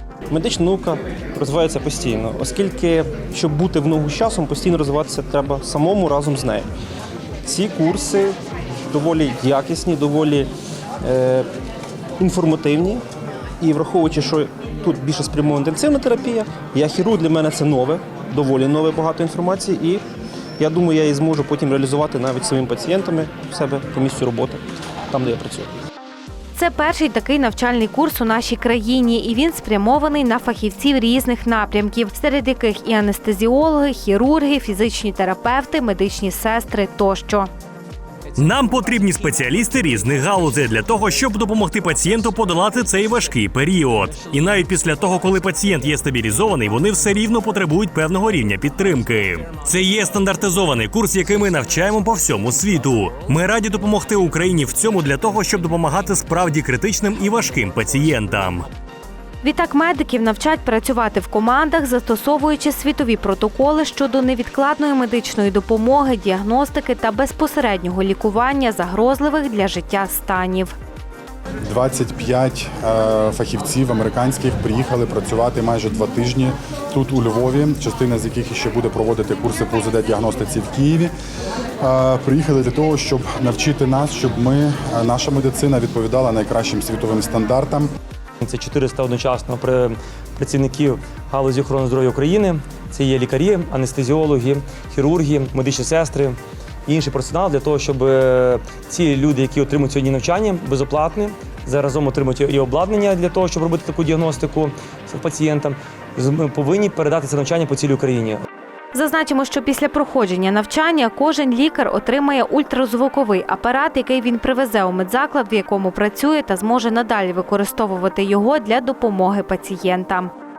Медична наука розвивається постійно, оскільки, щоб бути в ногу з часом, постійно розвиватися треба самому разом з нею. Ці курси доволі якісні, доволі е, інформативні. І враховуючи, що тут більше спрямована інтенсивна терапія, я хірург для мене це нове, доволі нове багато інформації. І я думаю, я її зможу потім реалізувати навіть своїми пацієнтами в себе по місцю роботи, там, де я працюю. Це перший такий навчальний курс у нашій країні, і він спрямований на фахівців різних напрямків, серед яких і анестезіологи, хірурги, фізичні терапевти, медичні сестри тощо. Нам потрібні спеціалісти різних галузей для того, щоб допомогти пацієнту подолати цей важкий період. І навіть після того, коли пацієнт є стабілізований, вони все рівно потребують певного рівня підтримки. Це є стандартизований курс, який ми навчаємо по всьому світу. Ми раді допомогти Україні в цьому для того, щоб допомагати справді критичним і важким пацієнтам. Відтак медиків навчать працювати в командах, застосовуючи світові протоколи щодо невідкладної медичної допомоги, діагностики та безпосереднього лікування загрозливих для життя станів. 25 е, фахівців американських приїхали працювати майже два тижні тут у Львові, частина з яких ще буде проводити курси по УЗД-діагностиці в Києві. Е, Приїхали для того, щоб навчити нас, щоб ми, е, наша медицина відповідала найкращим світовим стандартам. Це 400 одночасно працівників галузі охорони здоров'я України. Це є лікарі, анестезіологи, хірурги, медичні сестри і інший персонал для того, щоб е, ці люди, які отримують сьогодні навчання, безоплатне, заразом отримують і обладнання для того, щоб робити таку діагностику пацієнтам, повинні передати це навчання по цілій Україні. Зазначимо, що після проходження навчання кожен лікар отримає ультразвуковий апарат, який він привезе у медзаклад, в якому працює, та зможе надалі використовувати його для допомоги пацієнтам.